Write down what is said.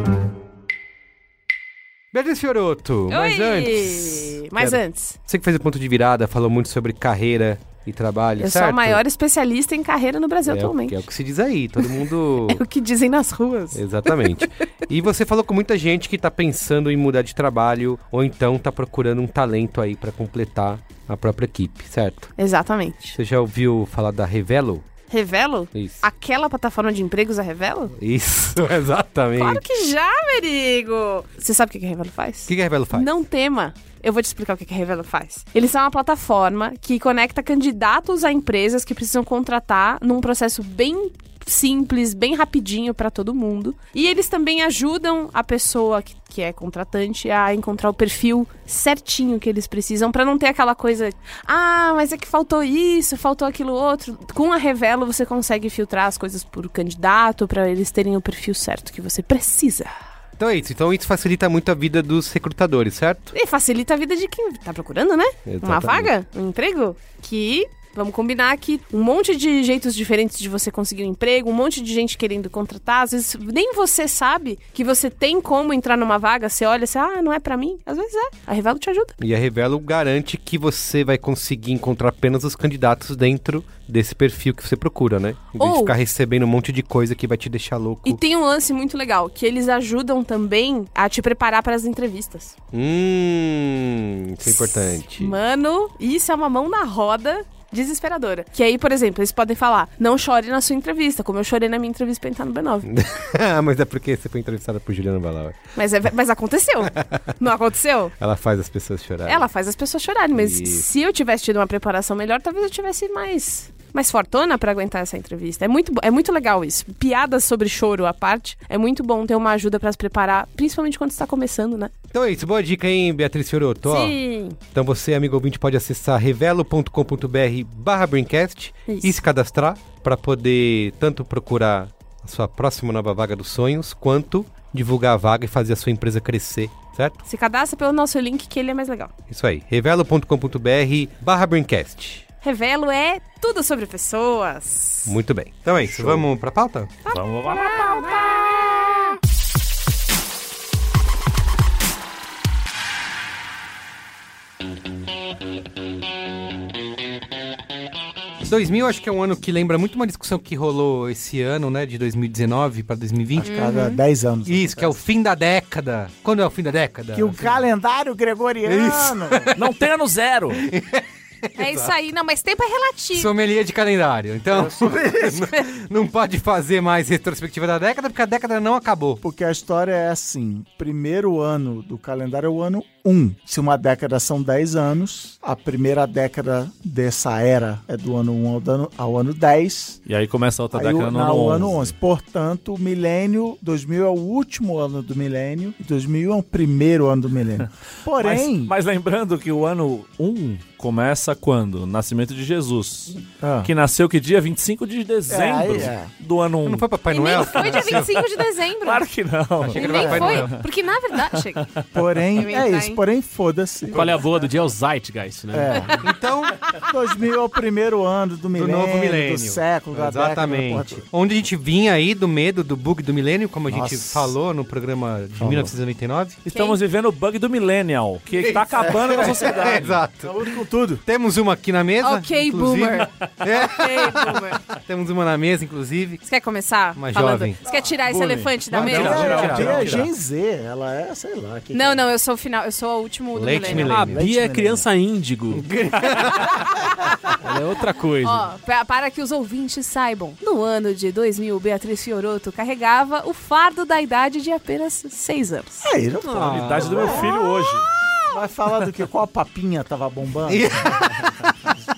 Beatriz Fioroto, mas Oi! antes... Mas é- Quero- antes. Você que fez o ponto de virada, falou muito sobre carreira e trabalho, Eu certo? sou a maior especialista em carreira no Brasil é, o, atualmente. que- é o que se diz aí, todo mundo... É o que dizem nas ruas. Exatamente. e você falou com muita gente que tá pensando em mudar de trabalho ou então tá procurando um talento aí pra completar a própria equipe, certo? Exatamente. Você já ouviu falar da Revelo? Revelo? Isso. Aquela plataforma de empregos é Revelo? Isso, exatamente. Claro que já, Merigo! Você sabe o que que a Revelo faz? O que, que a Revelo faz? Não tema. Eu vou te explicar o que que a Revelo faz. Eles são uma plataforma que conecta candidatos a empresas que precisam contratar num processo bem simples, bem rapidinho para todo mundo. E eles também ajudam a pessoa que, que é contratante a encontrar o perfil certinho que eles precisam para não ter aquela coisa, ah, mas é que faltou isso, faltou aquilo outro. Com a Revelo você consegue filtrar as coisas por candidato para eles terem o perfil certo que você precisa. Então é isso. Então isso facilita muito a vida dos recrutadores, certo? E facilita a vida de quem tá procurando, né? Uma Exatamente. vaga, um emprego, que... Vamos combinar que um monte de jeitos diferentes de você conseguir um emprego, um monte de gente querendo contratar. Às vezes nem você sabe que você tem como entrar numa vaga. Você olha e você, ah, não é pra mim. Às vezes é. A Revelo te ajuda. E a Revelo garante que você vai conseguir encontrar apenas os candidatos dentro desse perfil que você procura, né? Em vez de Ou- ficar recebendo um monte de coisa que vai te deixar louco. E tem um lance muito legal, que eles ajudam também a te preparar para as entrevistas. Hum, isso é importante. Mano, isso é uma mão na roda desesperadora. Que aí, por exemplo, eles podem falar: não chore na sua entrevista, como eu chorei na minha entrevista pra entrar no B9. Ah, Mas é porque você foi entrevistada por Juliana Balauer. Mas, é- mas aconteceu. não aconteceu? Ela faz as pessoas chorarem. Ela faz as pessoas chorarem, mas Isso. se eu tivesse tido uma preparação melhor, talvez eu tivesse mais. Mais fortona pra aguentar essa entrevista. É muito, bo- é muito legal isso. Piadas sobre choro à parte. É muito bom ter uma ajuda pra se preparar, principalmente quando está começando, né? Então é isso. Boa dica, hein, Beatriz Fiorotto? Ó, Sim. Então você, amigo ouvinte, pode acessar revelo.com.br barra Braincast Isso. e se cadastrar para poder tanto procurar a sua próxima nova vaga dos sonhos, quanto divulgar a vaga e fazer a sua empresa crescer, certo? Se cadastra pelo nosso link que ele é mais legal. Isso aí, revelo.com.br barra Braincast. Revelo é tudo sobre pessoas. Muito bem. Então é isso, vamos para pauta? Vamos lá. Esse 2000 acho que é um ano que lembra muito uma discussão que rolou esse ano, né, de 2019 para 2020. Cada 10 anos. né, Isso, que é o fim da década. Quando é o fim da década? Que o calendário gregoriano. Não tem ano zero. É isso aí, não, mas tempo é relativo. Sommelier de calendário. É Então, não pode fazer mais retrospectiva da década, porque a década não acabou. Porque a história é assim: primeiro ano do calendário é o ano 1. Se uma década são 10 anos, a primeira década dessa era é do ano 1 ao, dano- ao ano 10. E aí começa a outra aí, o- década no na- ano o 11. ano 11. Portanto, o milênio, 2000 é o último ano do milênio, e 2000 é o primeiro ano do milênio. Mas, Porém, mas lembrando que o ano 1 começa quando? Nascimento de Jesus. Ah. Que nasceu que dia? 25 de dezembro aí é. do ano 1. Não é? foi Papai e Noel? nem foi dia 25 de dezembro. Claro que não. E que era nem Papai foi, Noel. porque na verdade... Chega. Eu porém ia é entrar, isso. hein? Porém, foda-se. Qual é a boa do dia? É o Zeitgeist, né? É. Então, 2000 é o primeiro ano do do milênio, do, novo milênio. século, da década. da porra Exatamente. toda. Onde a gente vinha aí do medo do bug do milênio, como a gente Nossa. falou no programa de 1999. Estamos vivendo o bug do Millennial, que tá acabando com a sociedade. Exato. Saúde com tudo. Temos uma aqui na mesa. Ok, inclusive. boomer. É, Ei, boomer. temos uma na mesa, inclusive. Você quer começar? Uma falando? jovem. Você quer tirar esse Boomer. elefante da Vamos mesa? tirar. Ela Geral, geral, é geral. Gen Z, ela é, sei lá. que Não, que não, eu sou o final, eu sou a último do Late milênio. A milênio. Bia é criança índigo. Ela é outra coisa. Ó, pra- para que os ouvintes saibam, no ano de 2000, Beatriz Fioroto carregava o fardo da idade de apenas 6 anos. é. Aí, não pode. A idade do meu filho hoje. Vai falar do que? Qual a papinha tava bombando? tá